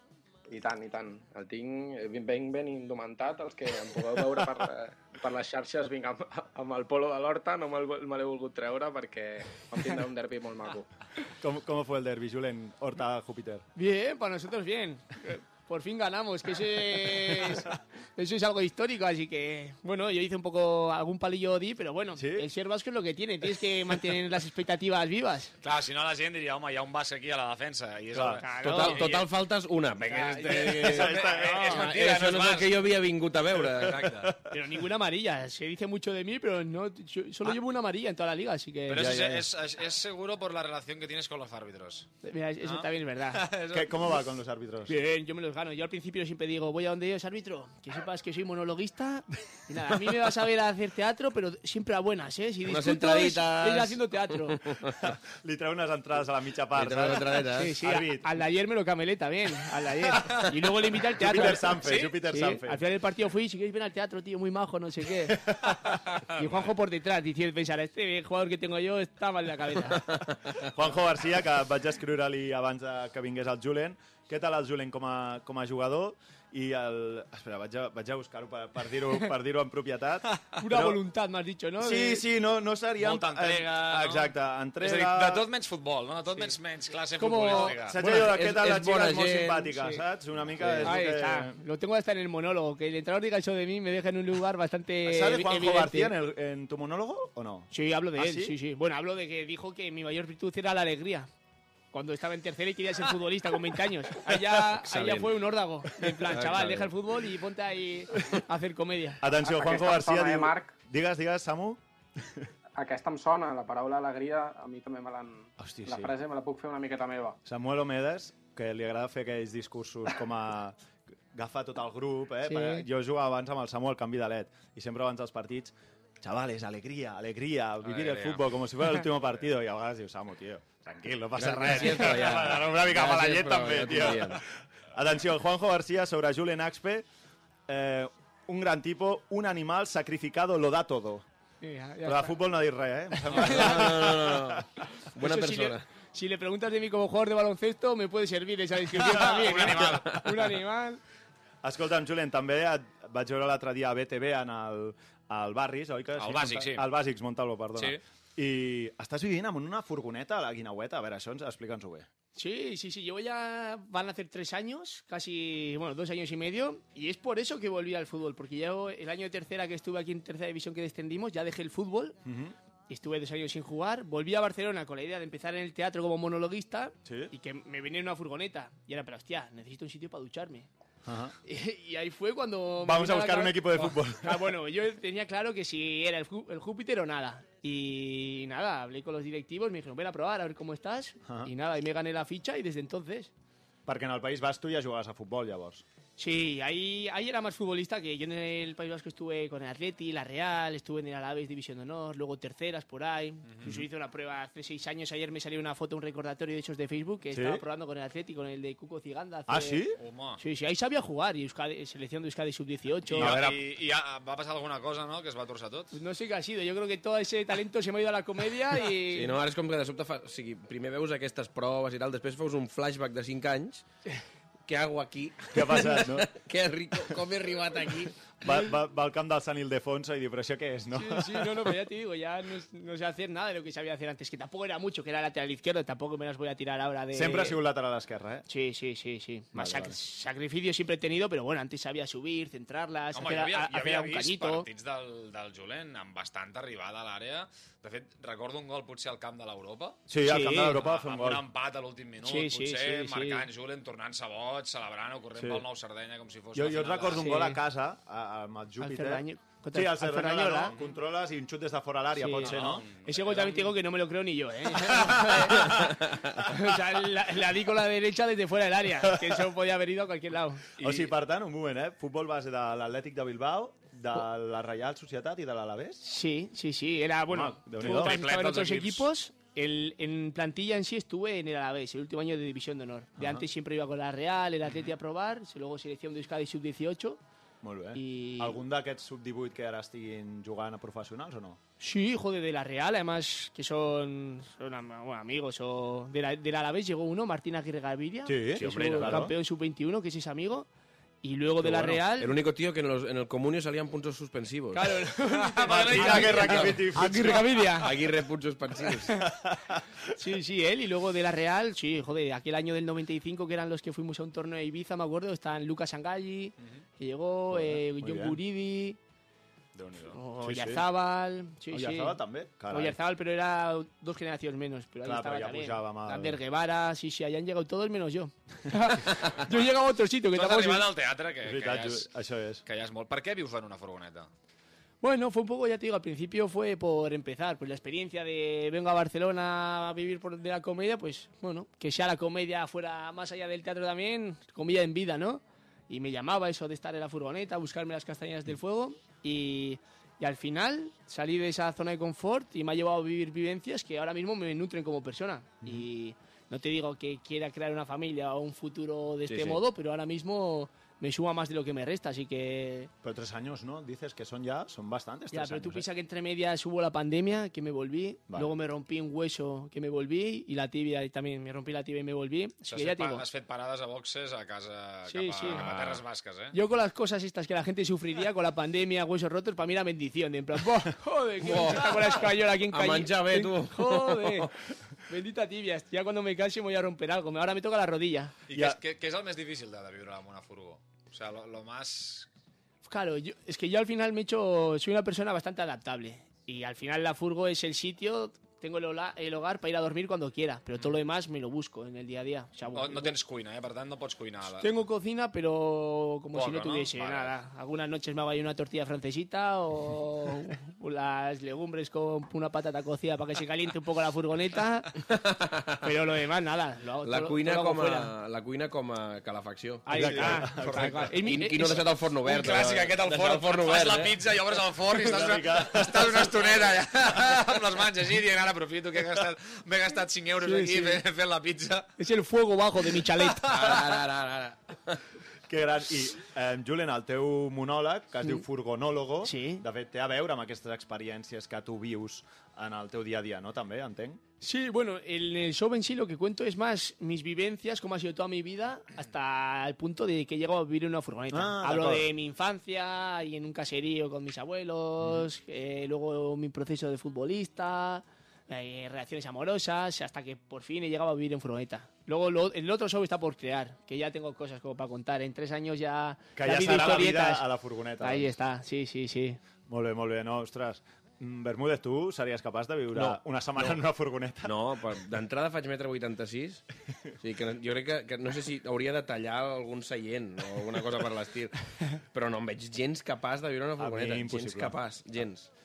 I tant, i tant. El tinc ben, ben, ben indumentat. Els que em pugueu veure per, eh, per les xarxes vinc amb, amb el polo de l'Horta, no me l'he volgut treure perquè vam tindre un derbi molt maco. Com, com fue el derbi, Julen? Horta-Júpiter. Bien, para nosotros bien. Por fin ganamos, que eso es, eso es algo histórico, así que, bueno, yo hice un poco, algún palillo di, pero bueno, ¿Sí? el ser vasco es lo que tiene, tienes que mantener las expectativas vivas. Clar, si no la gent diria, home, hi ha un base aquí a la defensa. I és. Claro. Total, total faltes una. Perquè este... És, és Ah, mentira, això no no és el és que jo havia vingut a veure. Exacte. Pero ninguna amarilla, se dice mucho de mí, pero no, yo solo llevo una amarilla en toda la liga, así que, Pero Ya, eso ya, es, es- es seguro por la relación que tienes con los árbitros. mira, eso ¿No? también es verdad. ¿Qué, ¿Cómo va con los árbitros? Bien, yo me los gano. Yo al principio siempre digo, voy a donde ellos, árbitro, que sepas que soy monologuista. Y nada, a mí me vas a ver a hacer teatro, pero siempre a buenas, ¿eh? Si Unas discuto, es, entraditas. es haciendo teatro. Li treu unes entrades a la saps? entradetes. Sí, sí, al de ayer me lo camelé también, al de ayer. Y luego le invité al teatro. Júpiter Sanfe, ¿Sí? Júpiter Sí, Sanfe. Al final del partido fui, si queréis ven al teatro, tío, muy majo, no sé qué. Y Juanjo por detrás, diciendo, pensar, este jugador que tengo yo está mal de la cabeza. Juanjo Garcia, que vaig escriure-li abans que vingués el Julen. Què tal el Julen com a, com a jugador? I el... Espera, vaig a, vaig a buscar-ho per, per dir-ho per dir amb propietat. Pura voluntad, me has dicho, ¿no? Sí, sí, no, no seria... Molta entrega, no? Exacte, És entrega... a dir, de tot menys futbol, no? De tot menys, menys classe Com- futbolística. Saps allò de què és- tal és la xica bona és molt gent, simpàtica, sí. saps? Una mica és Ahí el que... está. Lo tengo hasta en el monólogo. Que el entrenador diga eso de mí me deja en un lugar bastante ¿Sale Juanjo evidente. García en, el- en tu monólogo o no? Sí, hablo de ¿Ah, él, sí? sí? sí, Bueno, hablo de que dijo que mi mayor virtud era la alegría. Cuando estaba en tercera y quería ser futbolista con 20 años. Allá, allá fue un órdago. En plan, chaval, deja el fútbol y ponte ahí a hacer comedia. Atenció, Juanjo García eh, diu... Marc? Digues, digues, Samu. Aquesta em sona, la paraula alegria, a mi també me l'han... Hosti, La sí. frase me la puc fer una miqueta meva. Samuel Omedes, que li agrada fer aquells discursos com a agafar tot el grup, eh? Sí. Perquè Jo jugava abans amb el Samu al canvi de led i sempre abans dels partits chavales, alegría, alegría, vivir el fútbol como si fuera el último partido. I a vegades dius, Samu, tio, tranquil, no passa res. Gràcies, però ja. Ara una mica mala Gràcies, llet però també, ja t'ho tio. diem. Atenció, Juanjo García sobre Julen Axpe. Eh, un gran tipo, un animal sacrificado lo da todo. Sí, Però de futbol no ha dit res, eh? No, no, no, no, no. Buena Eso, si le- persona. Si le, preguntas de mí como jugador de baloncesto, me puede servir esa descripción también. Un animal. Un animal. Escolta'm, Julen, també et vaig veure l'altre dia a BTV en el, al Barris, oi? Que Al Bàsic, sí. Al Bàsics, Montalvo, perdona. Sí. I estàs vivint en una furgoneta a la Guinaueta. A veure, això ens explica'ns-ho bé. Sí, sí, sí. Llevo ya, van a hacer tres años, casi, bueno, dos años y medio. Y es por eso que volví al fútbol, porque yo el año de tercera que estuve aquí en tercera división que descendimos, ya dejé el fútbol. y Estuve dos años sin jugar, volví a Barcelona con la idea de empezar en el teatro como monologuista Sí. y que me venía en una furgoneta. Y era, pero hostia, necesito un sitio para ducharme. Ajá. Y, y ahí fue cuando... Vamos a buscar un equipo de fútbol. Ah, bueno, yo tenía claro que si era el, Júpiter o nada. Y nada, hablé con los directivos, me dijeron, ven a probar, a ver cómo estás. Ajá. Y nada, y me gané la ficha y desde entonces... Perquè en el País Basc tu ja jugaves a futbol, llavors. Sí, ahí, ahí era más futbolista que yo en el País Vasco estuve con el Atleti, la Real, estuve en el Alaves División de Honor, luego terceras por ahí. Incluso hice una prueba hace seis años, ayer me salió una foto, un recordatorio de hechos de Facebook que ¿Sí? estaba probando con el Atleti, con el de Cuco Ciganda. hace- Ah, sí? Sí, sí, ahí sabía jugar, y Euskadi- selección de Euskadi I, Sub-18. A veure- i, i ja va passar alguna cosa, no?, que es va torçar tot. Pues no sé qué ha sido, yo creo que todo ese talento se me ha ido a la comedia y... Sí, no, ara és com que de sobte fa... O sigui, primer veus aquestes proves i tal, després veus un flashback de 5 anys. Què hago aquí? Què ha passat, no? Què rico, com he arribat aquí? Va, va, va al camp del Sant Ildefonso i diu, però això què és, no? Sí, sí, no, no, pero ya te digo, ya no, no sé hacer nada de lo que sabía hacer antes, que tampoco era mucho, que era lateral izquierdo, tampoco me las voy a tirar ahora de... Sempre ha sigut lateral esquerra, eh? Sí, sí, sí, sí. Más Vale, sac- vale. sacrificio siempre he tenido, pero bueno, antes sabía subir, centrarlas, Home, hacer, jo havia, a- jo hacer havia algún vist cañito. partits del, del Julen amb bastanta arribada a l'àrea. De fet, recordo un gol potser al camp de l'Europa. Sí, al Sí. camp de l'Europa va fer un amb gol. un empat a l'últim minut, Sí, sí, potser, sí, sí. marcant Julen, tornant-se boig, celebrant o corrent Sí. pel Nou Sardenya com si fos Jo, jo recordo un Sí. gol a casa, a- amb el Júpiter. Contra Sí, el- al Cerdanyola, Ferrañola. no? Controles i un xut des de fora l'àrea, Sí. pot ser, no? Ese gol también te digo que no me lo creo ni yo, ¿eh? o sea, la, la di con la derecha desde fuera del área, que eso podía haber ido a cualquier lado. O sigui, per tant, un moment, eh? Futbol base de l'Atlètic de Bilbao, de la Reial Societat i de l'Alavés. Sí, sí, sí. Era, bueno, Triplet en otros equips. equipos. El, en plantilla en sí estuve en el Alavés, el último año de División de Honor. De antes siempre iba con la Real, el Atleti a probar, luego selección de Euskadi Sub-18. Molt bé. I- Algun d'aquests sub-18 que ara estiguin jugant a professionals o no? Sí, joder, de la Real, además que son, son bueno, amigos. O de la, del Alavés llegó uno, Martín Aguirre Gaviria, Sí, que sí, es hombre, un claro. campeón Sub-21, que es ese amigo. Y luego de la bueno. Real... El único tío que en, los, en el comunio salían puntos suspensivos. Claro, Aguirre. Aguirre. Aguirre puntos suspensivos. Sí, sí, él. Y luego de la Real, sí, joder, aquel año del 95 que eran los que fuimos a un torneo de Ibiza, me acuerdo, están Lucas Angalli, que llegó, Joder, eh, John bien. Guridi, Déu-n'hi-do. o Sí, sí. Oyarzábal. Sí, sí. Oyarzabal també? Carai. Oyarzábal, pero era dos generaciones menos. Pero ahí Claro, estaba pero ya también. pujaba mal. Ander Guevara, sí, sí, ahí han llegado todos menos yo. yo he llegado a otro sitio que Tu has arribat al teatre, que, És que, veritat, ja és, Ju- això és. que ja és molt. Per què vius en una furgoneta? Bueno, fue un poco, ya te digo, al principio fue por empezar, pues la experiencia de vengo a Barcelona a vivir por de la comedia, pues bueno, que sea la comedia fuera más allá del teatro también, comedia en vida, ¿no? Y me llamaba eso de estar en la furgoneta, buscarme las castañas del fuego y, y al final salí de esa zona de confort y me ha llevado a vivir vivencias que ahora mismo me nutren como persona. Y no te digo que quiera crear una familia o un futuro de Sí, este sí. modo, pero ahora mismo me suma más de lo que me resta, así que Pero tres años, ¿no? Dices que son ya, son bastantes ya, tres pero tú años, piensas ¿eh? que entre medias hubo la pandemia, que me volví, Vale. luego me rompí un hueso, que me volví, y la tibia y también me rompí la tibia y me volví. Así que ya fet, te pa- digo, has fet parades a boxes a casa Sí, cap, a, sí. cap a Terres Basques, eh? yo con las cosas estas que la gente sufriría con la pandemia, huesos rotos, para mí era bendición. De en plan, "Buah, joder, que está con la escayola aquí en A calle. manjar bé, tu. Joder, bendita tibia. Ya cuando me case me voy a romper algo. Ahora me toca la rodilla. I Ja. què, és, què, què és el més difícil de, de viure amb una furgó? O sea, lo, más... Claro, yo- es que yo al final me he hecho, soy una persona bastante adaptable. Y al final la furgo es el sitio tengo el, hola- el hogar para ir a dormir cuando quiera, pero todo lo demás me lo busco en el día a día. O sea, No, no tens cuina, eh? Per tant, no pots cuinar. La... Tengo cocina, pero como si Poco, no ¿no? tuviese Vale. nada. Algunas noches me hago ahí una tortilla francesita o las legumbres con una patata cocida para que se caliente un poco la furgoneta. Pero lo demás, nada. Lo hago, La todo- cuina, todo lo hago com a, la cuina com a calefacció. Ahí está. Correcte. Mi- I, I no deixat el forn Un obert. clàssic, eh? aquest al Deixar forn, forn fas la eh? pizza i obres el forn i estàs una, estàs una estoneta allà amb les mans així dient ara aprofito que he gastat, m'he gastat 5 euros Sí, aquí sí. fent, fent la pizza. Es el fuego bajo de mi chalet. Ara, ara, ara, ara. Que gran. I, eh, Julen, el teu monòleg, que es diu Furgonòlogo, Sí. de fet té a veure amb aquestes experiències que tu vius en el teu dia a dia, no? També, entenc? Sí, bueno, en el show en sí lo que cuento es más mis vivencias, cómo ha sido toda mi vida, hasta el punto de que llego a vivir en una furgoneta. Ah, Hablo de mi infancia y en un caserío con mis abuelos, eh, luego mi proceso de futbolista, eh, relaciones amorosas, hasta que por fin he llegado a vivir en furgoneta. Luego lo- el otro show está por crear, que ya tengo cosas como para contar. En tres años ya... Que ya serà la vida a la furgoneta. Ahí está, sí, sí, sí. Molt bé, molt bé. No, ostres, mm, Bermúdez, tu series capaç de viure No. una setmana No. en una furgoneta? No, d'entrada faig metre 86, o sigui que jo crec que, que no sé si hauria de tallar algun seient o alguna cosa per l'estil, però no em veig gens capaç de viure en una A mi, furgoneta, gens capaç, gens.